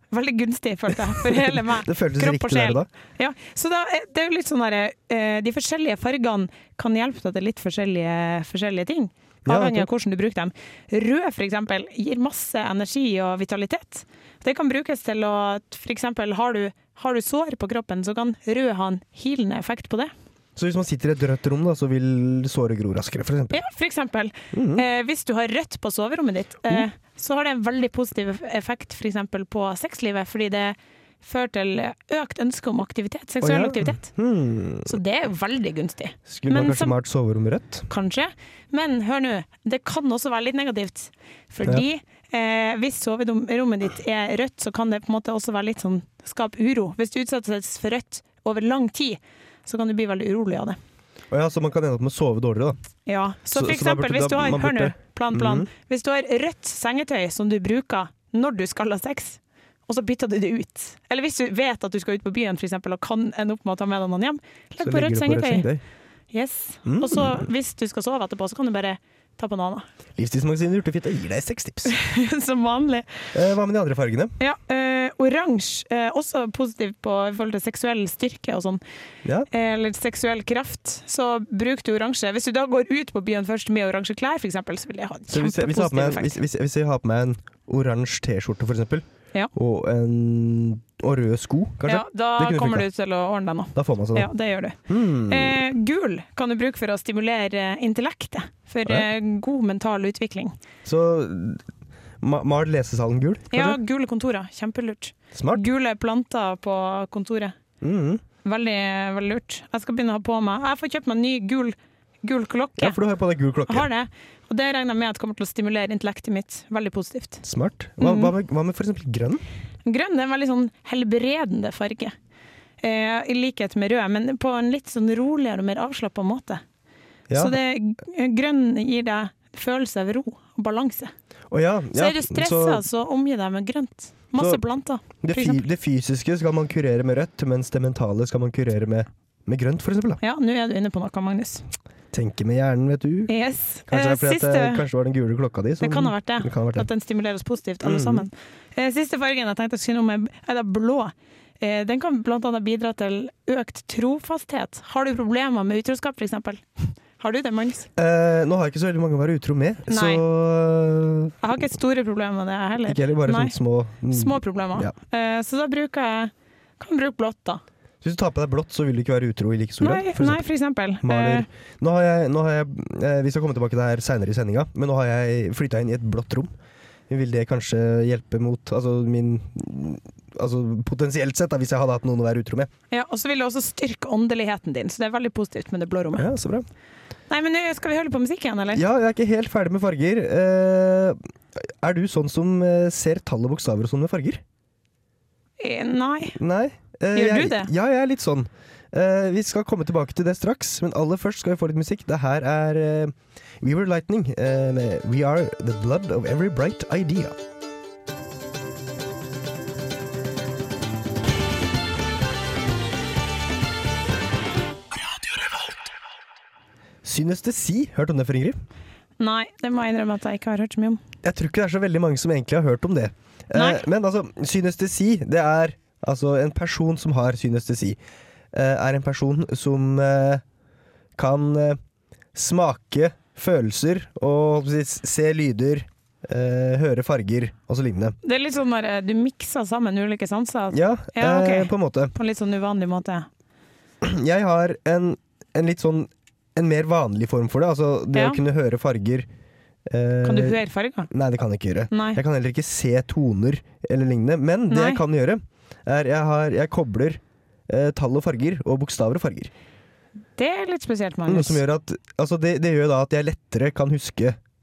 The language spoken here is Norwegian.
veldig gunstig, følte jeg, for hele meg. Det føltes Kropp og riktig der og da. Ja, så da, eh, det er jo litt sånn der, eh, De forskjellige fargene kan hjelpe deg til litt forskjellige, forskjellige ting. Ja, Avhengig nettopp. av hvordan du bruker dem. Rød for eksempel, gir masse energi og vitalitet. Det kan brukes til å for eksempel, har, du, har du sår på kroppen, så kan rød ha en healende effekt på det. Så hvis man sitter i et rødt rom, da, så vil såret gro raskere, for eksempel. Mhm. Ja, for eksempel. Mm. eh, hvis du har rødt på soverommet ditt, eh, så har det en veldig positiv effekt for eksempel, på sexlivet, fordi det fører til økt ønske om aktivitet, Å, seksuell ja. aktivitet. Hmm. Så det er jo veldig gunstig. Skulle man Men kanskje som- malt soverommet rødt? Kanskje. Men hør nå, det kan også være litt negativt. Fordi eh, hvis soverommet ditt er rødt, så kan det på en måte også være litt sånn skape uro. Hvis du utsettes for rødt over lang tid, så kan du bli veldig urolig av det. Å ja, så man kan ende opp med å sove dårligere, da. Ja, Så- så for så da eksempel burde- da- hvis du har, man hør nå, burde- plan, plan. Mhm. Hvis du har rødt sengetøy som du bruker når du skal ha sex, og så bytter du det ut. Eller hvis du vet at du skal ut på byen for eksempel, og kan ende opp med å ta med deg noen hjem, legg Så på legger rødt du på sengetøy. Yes. Mm. Og så hvis du skal sove etterpå, så kan du bare ta på noe annet. Livstidsmagasinet Urtefitte gir deg seks tips. Som vanlig. Eh, hva med de andre fargene? Ja, eh, Oransje, eh, også positivt på i forhold til seksuell styrke og sånn, Ja. eh, eller seksuell kraft, så bruk du oransje. Hvis du da går ut på byen først med oransje klær, f.eks., så vil det ha en Så hvis jeg, hvis, jeg har på kjempepositiv meg, effekt. hvis, hvis, hvis jeg har på meg en oransje T-skjorte, for eksempel, Ja. og, en, og røde sko, kanskje, Ja, da Det kunne kommer funka. du til å ordne deg noe. da får man seg det. Ja, det gjør du. Hmm. Eh, gul kan du bruke for å stimulere intellektet, for Ja. eh, god mental utvikling. Så ma mal lesesalen gul, Ja, kanskje? gule kontorer, kjempelurt. Smart. Gule planter på kontoret. Mhm. Veldig, veldig lurt. Jeg skal begynne å ha på meg Jeg får kjøpt meg en ny gul, gul klokke. Ja, for du har jo på deg gul klokke. Jeg har det. Og det regner jeg med at kommer til å stimulere intellektet mitt. Veldig positivt. Smart. Hva, Mhm. hva, med, hva med for eksempel grønn? Grønn er en veldig sånn helbredende farge, eh, i likhet med rød, men på en litt sånn roligere og mer avslappa måte. Ja. Så det, grønn gir deg følelse av ro og balanse. Å ja, Så ja. er du stressa, Så- så, omgi deg med grønt. Masse Så- planter. Det, for fy, eksempel. det fysiske skal man kurere med rødt, mens det mentale skal man kurere med, med grønt, for eksempel. Da. Ja, nå er du inne på noe, Magnus. Tenke med hjernen, vet du. Yes. Kanskje, det Eh, er fordi at, siste det- kanskje det var den gule klokka di. som- Det kan ha vært det. det kan ha vært det. At den stimulerer oss positivt, alle Mhm. sammen. Eh, Siste fargen jeg tenkte å si noe om, er- er da blå. Eh, Den kan bl.a. bidra til økt trofasthet. Har du problemer med utroskap, f.eks.? Har du det, Magnus? Eh, nå har jeg ikke så veldig mange å være utro med, så Jeg har ikke store problemer med det, jeg eh, heller. Ikke heller bare Nei. sånne små, mm. Små problemer. Ja. Eh, Så da bruker jeg kan bruke blått, da. Hvis du tar på deg blått, så vil du ikke være utro i like stor Nei, grad. for nei, eksempel. for eksempel. Eh, Maler. Nå har jeg, nå har jeg eh, Vi skal komme tilbake til det her seinere i sendinga, men nå har jeg flytta inn i et blått rom. Vil det kanskje hjelpe mot Altså min Altså Potensielt sett, da, hvis jeg hadde hatt noen å være utro med. Eh, Ja, og så vil det også styrke åndeligheten din, så det er veldig positivt med det blå rommet. Ja, så bra Nei, men nå skal vi høre litt på musikk igjen, eller? Ja, jeg er ikke helt ferdig med farger. Eh, er du sånn som eh, ser tall og bokstaver og sånn med farger? Eh, Nei. Nei. Eh, Gjør du jeg, det? Ja, jeg er litt sånn. Eh, vi skal komme tilbake til det straks, men aller først skal vi få litt musikk. Det her er eh, We Were Lightning eh, med We Are The Blood Of Every Bright Idea. Synestesi, hørt om det for Ingrid? Nei, det må jeg innrømme at jeg ikke har hørt så mye om. Jeg tror ikke det er så veldig mange som egentlig har hørt om det. Eh, Nei. men altså, synestesi, det er altså en person som har synestesi, eh, er en person som eh, kan eh, smake følelser og holdt på å si, se lyder, eh, høre farger og så lignende. Det er litt sånn der, du mikser sammen ulike sanser Ja, Ja, ok. eh, på en måte. på en litt sånn uvanlig måte. Jeg har en, en litt sånn en mer vanlig form for det, altså det Ja. å kunne høre farger. eh, Kan du høre farger? Nei, det kan jeg ikke gjøre. Nei. Jeg kan heller ikke se toner eller lignende. Men det Nei. jeg kan gjøre, er jeg, har, jeg kobler eh, tall og farger, og bokstaver og farger. Det er litt spesielt, Noe Magnus. som gjør at, altså det, det gjør da at jeg lettere kan huske